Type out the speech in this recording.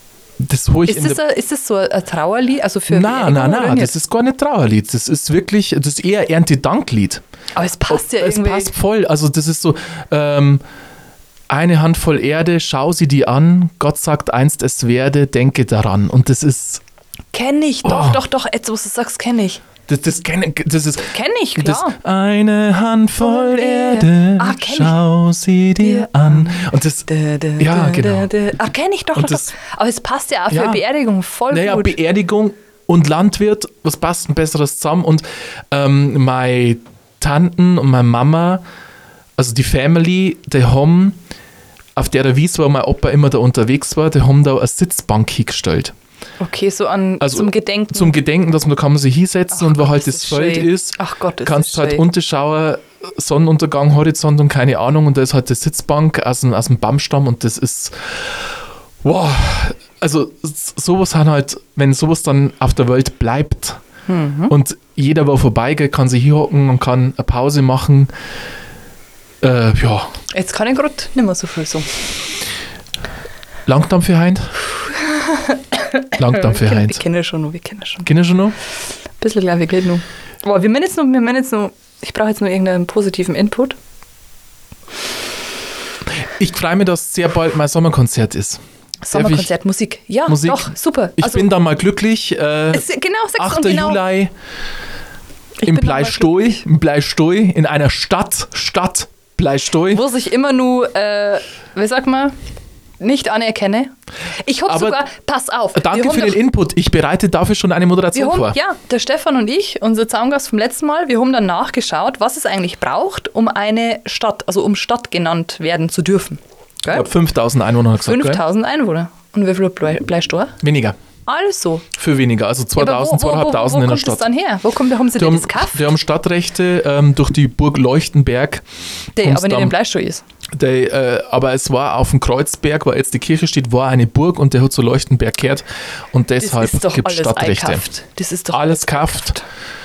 das hole ich in Ist das, der ein, ist das so ein Trauerlied? Also für Nein, Beerdigung nein, oder nein, nicht? das ist gar nicht Trauerlied. Das ist wirklich, das ist eher Erntedanklied. Aber es passt ja Oh, es irgendwie. passt voll. Also das ist so ähm, eine Handvoll Erde, schau sie dir an. Gott sagt einst, es werde, denke daran. Und das ist Kenne ich doch, Oh. doch, doch, etwas, was du sagst, kenne ich. Das, das, kenn- das ist. Kenn ich, Das klar. eine Handvoll Erde, Ah, kenn ich. schau sie dir an. Und das, Dä, dä, Ja, dä, genau. dä, dä. Ach, kenne ich doch, Und doch, das- doch. Aber es passt ja auch für Ja. Beerdigung voll naja, gut. Beerdigung und Landwirt, was passt ein besseres zusammen? Und ähm, meine Tanten und meine Mama, also die Family, die haben auf der Wiese, wo mein Opa immer da unterwegs war, die haben da eine Sitzbank hingestellt. okay, so an, Also zum Gedenken. Zum Gedenken, dass man da kann man sich hinsetzen Ach und wo Gott, halt das das ist Feld schön. ist, Ach Gott, das kannst ist halt schön. unterschauen, Sonnenuntergang, Horizont und keine Ahnung und da ist halt die Sitzbank aus dem, aus dem Baumstamm und das ist, wow, also s- sowas hat halt, wenn sowas dann auf der Welt bleibt Mhm. und jeder, der vorbeigeht, kann sich hier hocken und kann eine Pause machen, äh, ja, Jetzt kann ich gerade nicht mehr so viel sagen. langt dann für heint? langt dann für Wir heint? kennen schon noch, wir kennen schon. Gehen wir schon noch? Ein bisschen gleich, wir gehen noch. Boah, wir meinen jetzt noch, wir meinen jetzt noch, ich brauche jetzt nur irgendeinen positiven Input. Ich freue mich, dass sehr bald mein Sommerkonzert ist. Sommerkonzert, Musik. Ja, Musik. doch, super. Ich Also, bin da mal glücklich. Äh, es- genau, sechs 8. und genau. Juli Ich im bin da mal Bleistoi, im Bleistoi, in einer Stadt, Stadt, Bleistoi. wo ich immer nur, äh, wie sagt man, nicht anerkenne. Ich hoffe Aber- sogar, pass auf. Äh, Danke wir für haben den doch- Input. Ich bereite dafür schon eine Moderation wir vor. haben, Ja, der Stefan und ich, unser Zaungast vom letzten Mal, wir haben dann nachgeschaut, was es eigentlich braucht, um eine Stadt, also um Stadt genannt werden zu dürfen. Ich Gell? habe 5000 Einwohner gesagt. 5000 Einwohner. Und wie viel Blei- Bleistor? Gell? Weniger. Also. Für weniger. Also 2000, Aber wo, wo, wo, wo, wo 2500 in der kommt das Stadt. dann her? Wo kommt, haben Die sie denn haben, das gekauft? die haben Stadtrechte ähm, durch die Burg Leuchtenberg. Der Haben's aber nicht dann- im Bleistor ist. Die, äh, aber es war auf dem Kreuzberg, wo jetzt die Kirche steht, war eine Burg und der hat zu Leuchtenberg gehört. Und deshalb ist doch gibt es alles Stadtrechte. eingekauft. Das ist doch alles kauft.